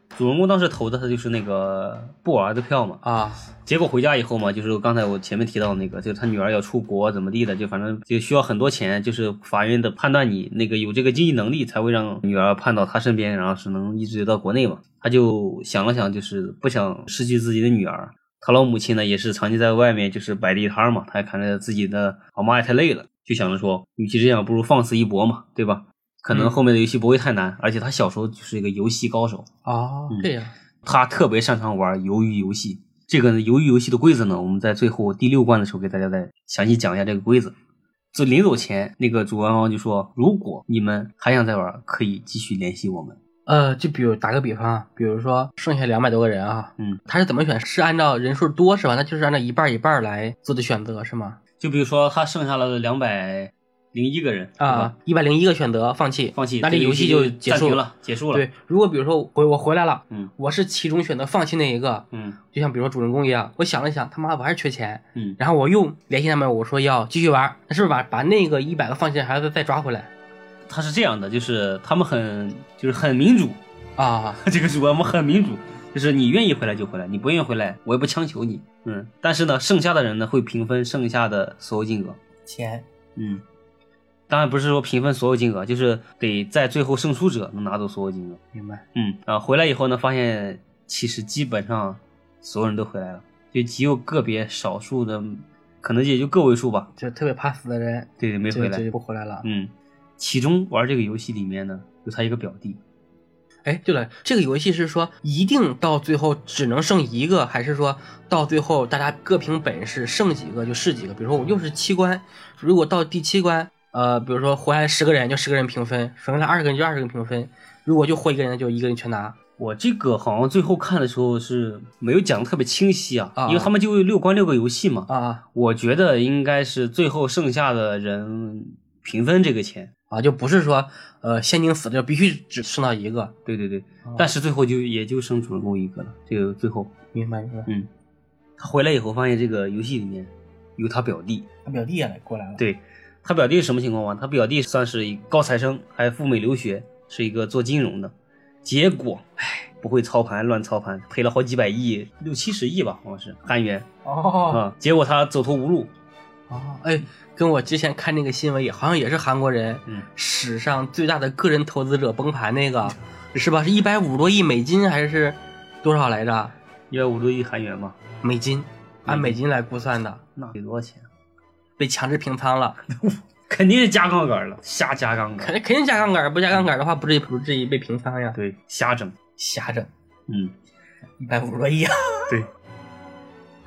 主人公当时投的他就是那个不玩的票嘛，啊，结果回家以后嘛，就是刚才我前面提到的那个，就是他女儿要出国怎么地的，就反正就需要很多钱，就是法院的判断你那个有这个经济能力，才会让女儿判到他身边，然后是能一直到国内嘛。他就想了想，就是不想失去自己的女儿。他老母亲呢，也是长期在外面就是摆地摊儿嘛，他也看着自己的老妈也太累了，就想着说，与其这样，不如放肆一搏嘛，对吧？可能嗯后面的游戏不会太难，而且他小时候就是一个游戏高手，哦嗯，这样他特别擅长玩鱿鱼游戏。这个呢鱿鱼游戏的规则呢，我们在最后第六关的时候给大家再详细讲一下这个规则。就临走前，那个主办方就说：“如果你们还想再玩，可以继续联系我们。呃，就比如打个比方啊，比如说剩下两百多个人啊，嗯，他是怎么选？是按照人数多是吧？那就是按照一半儿一半儿来做的选择是吗？”就比如说，他剩下了两百零一个人，对吧啊，一百零一个选择放弃，放弃，那这个游戏戏就结暂束停。了，结束了。对，如果比如说回我回来了，嗯我是其中选择放弃那一个，嗯就像比如说主人公一样，我想了想，他妈我还是缺钱，嗯，然后我又联系他们，我说要继续玩，那是不是把把那个一百个放弃，还要再抓回来他是这样的，就是他们很就是很民主，啊？ 这个主办方很民主，就是你愿意回来就回来，你不愿意回来，我也不强求你。嗯，但是呢，剩下的人呢会平分剩下的所有金额。钱嗯，当然不是说平分所有金额，就是得在最后胜出者能拿走所有金额。明白？嗯，啊，回来以后呢，发现其实基本上所有人都回来了，就只有个别少数的，可能也就个位数吧，就特别怕死的人，对，没就回来就。就不回来了。嗯，其中玩这个游戏里面呢，有他一个表弟，哎，对了，这个游戏是说一定到最后只能剩一个，还是说到最后大家各凭本事，剩几个就是几个？比如说我又是七关，如果到第七关，呃，比如说活下来十个人就十个人平分，剩下二十个人就二十个人平分，如果就活一个人就一个人全拿。我这个好像最后看的时候是没有讲的特别清晰啊，啊因为他们就有六关六个游戏嘛。啊我觉得应该是最后剩下的人平分这个钱。啊，就不是说呃限定死的就必须只剩到一个。对对对，哦但是最后就也就剩主人公一个了。这个最后明白明白，他回来以后，发现这个游戏里面有他表弟。他表弟也来过来了。对他表弟是什么情况吗？啊他表弟算是一高材生，还赴美留学，是一个做金融的。结果，唉，不会操盘，乱操盘，赔了好几百亿，六七十亿吧，好像是韩元啊、哦结果他走投无路，哦，哎，跟我之前看那个新闻也好像也是韩国人，嗯，史上最大的个人投资者崩盘那个，是吧？是一百五十多亿美金还是多少来着？一百五十多亿韩元嘛，美金，按美金来估算的，那得多少钱？被强制平仓了，肯定是加杠杆了，瞎加杠肯杆，定肯定加杠杆，不加杠杆的话，不至于不至于被平仓呀。对，瞎整，瞎整，嗯，一百五十多亿啊！对。